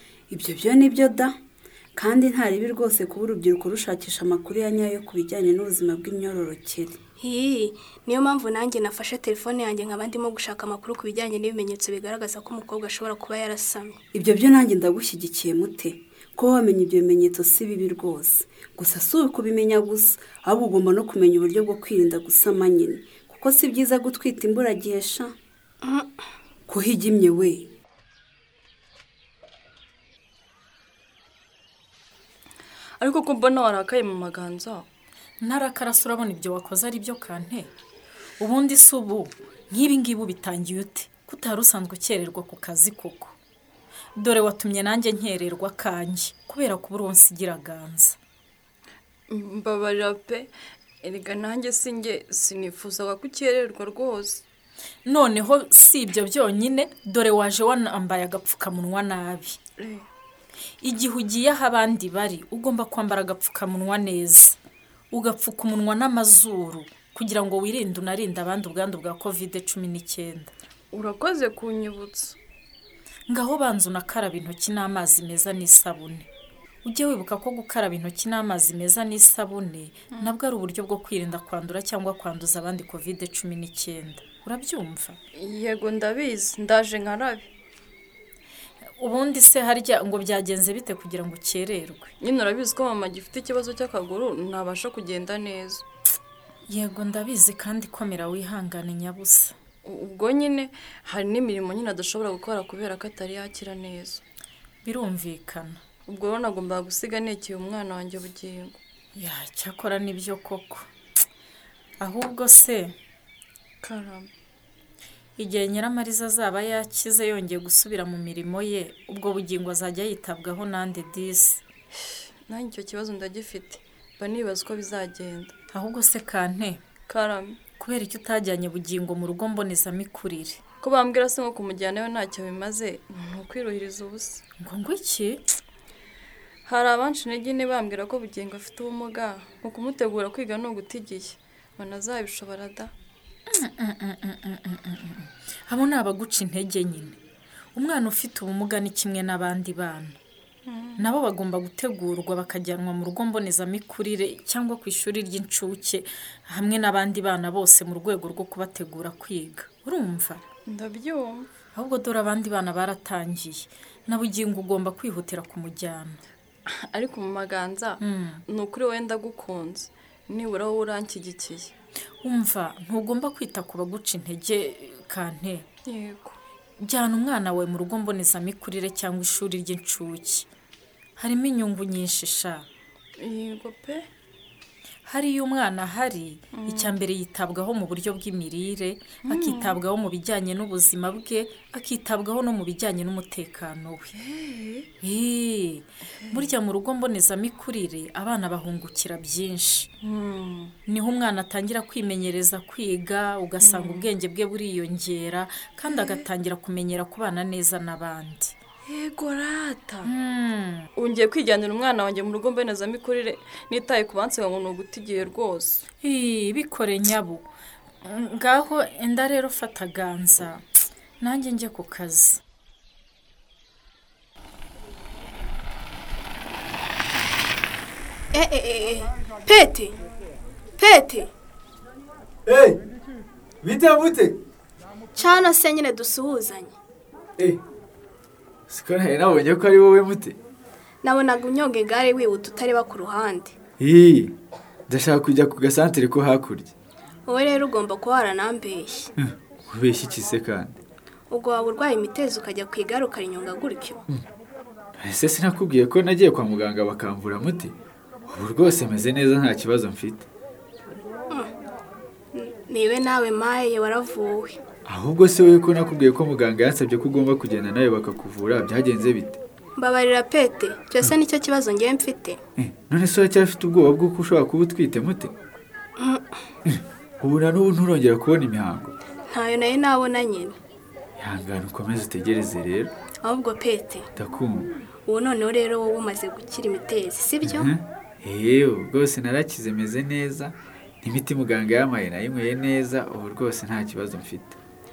ibyo byo ni byo da kandi nta ribi rwose kuba urubyiruko rushakisha amakuru ya nyayo ku bijyanye n'ubuzima bw'imyororokere hii niyo mpamvu nanjye nafashe telefone yanjye nkaba ndimo gushaka amakuru ku bijyanye n'ibimenyetso bigaragaza ko umukobwa ashobora kuba yarasamye ibyo byo nanjye ndagushyigikiye mute kuba wamenya ibyo bimenyetso si bibi rwose gusa si ukubimenya gusa ahubwo ugomba no kumenya uburyo bwo kwirinda gusama nyine kuko si byiza gutwita imburagihe sha kuko igimye we ariko ko mbona warakaye mu maganza ntarakarasa urabona ibyo wakoze ari byo kante ubundi si ubu nk'ibi ngibi ubitangiye ute ko utari usanzwe ukererwa ku kazi koko dore watumye nanjye nkererwa kanjye kubera ko buri wese igira ganza mbabarira pe erega nanjye singe sinifuzaga ko ukererwa rwose noneho si ibyo byonyine dore waje wanambaye agapfukamunwa nabi igihe ugiye aho abandi bari ugomba kwambara agapfukamunwa neza ugapfuka umunwa n'amazuru kugira ngo wirinde unarinde abandi ubwandu bwa kovide cumi n'icyenda urakoze kunyibutsa ngaho banza unakaraba intoki n'amazi meza n'isabune ujye wibuka ko gukaraba intoki n'amazi meza n'isabune nabwo ari uburyo bwo kwirinda kwandura cyangwa kwanduza abandi kovide cumi n'icyenda urabyumva yego ndabizi ndaje nkarabe ubundi se harya ngo byagenze bite kugira ngo ukererwe nyine urabizi ko mama gifite ikibazo cy'akaguru ntabasha kugenda neza yego ndabizi kandi komera wihangane nyabusa U- ubwo nyine hari n'imirimo nyine adashobora gukora kubera ko atari yakira neza birumvikana ubwo rero nagombaga gusiga nekeye umwana wanjye ubugingo ya cyakora nibyo koko ahubwo se karama igihe nyiramariza azaba yakize yongeye gusubira mu mirimo ye ubwo bugingo azajya yitabwaho nande disi nanjye icyo kibazo ndagifite mba nibaza uko bizagenda ahubwo se kante karame kubera icyo utajyanye bugingo mu rugo mbonezamikurire ko bambwira se nko kumujyana we ntacyo bimaze ni ukwirihiriza ubusa ngo ngo iki hari abanshi intege nke bambwira ko bugingo afite ubumuga mu kumutegura kwiga ni ugutigiye banazabishobora da abo ni abaguca intege nyine umwana ufite ubumuga ni kimwe n'abandi bana nabo bagomba gutegurwa bakajyanwa mu rugo mbonezamikurire cyangwa ku ishuri ry'incuke hamwe n'abandi bana bose mu rwego rwo kubategura kwiga urumva ndabyumva ahubwo dore abandi bana baratangiye na bugingo ugomba kwihutira kumujyana ariko mu maganza ni ukuri wowe ndagukunze nibura wowe uranshyigikiye wumva ntugomba kwita ku baguca intege kante yego jyana umwana wawe mu rugo mbonezamikurire cyangwa ishuri ry'incuke harimo inyungu nyinshi sha yego pe hari iyo umwana ahari icya mbere yitabwaho mu buryo bw'imirire akitabwaho mu bijyanye n'ubuzima bwe akitabwaho no mu bijyanye n'umutekano we Eh, burya mu rugo mbonezamikurire abana bahungukira byinshi niho umwana atangira kwimenyereza kwiga ugasanga ubwenge bwe buriyongera kandi agatangira kumenyera kubana neza n'abandi yego rata wongeye kwijyanira umwana wanjye mu rugo mbonezamikurire nitaye ku bansi ngo ni uguta igihe rwose Ii, bikore nyabo ngaho enda rero fata ganza nanjye njye ku kazi Eh, eh, eh, eh. pete pete eyi bite bute cana se nyine dusuhuzanye eyi siko nari nabonye ko ari wowe bute nabonaga unyonga igare wihuta utareba ku ruhande iyi ndashaka kujya ku gasantere ko hakurya wowe rero ugomba kuba waranambeshye ubeshya iki se kandi ubwo waba urwaye imitezi ukajya ku igare ukarinyonga gutyo ese sinakubwiye ko nagiye kwa muganga bakamvura muti ubu rwose meze neza nta kibazo mfite niwe nawe maye waravuwe ahubwo se wowe ko nakubwiye ko muganga yansabye ko ugomba kugenda nawe bakakuvura byagenze bite mbabarira pete icyo se nicyo kibazo ngewe mfite Eh, none se uracyafite ubwoba bw'uko ushobora kuba utwite mute Eh, ubu na n'ubu nturongera kubona imihango ntayo nayo nabona nyine ihangane ukomeze utegereze rero ahubwo pete ndakumva ubu noneho rero wowe umaze gukira imitezi sibyo Mhm. yewe rwose narakize meze neza n'imiti muganga yampaye nayinyweye neza ubu rwose nta kibazo mfite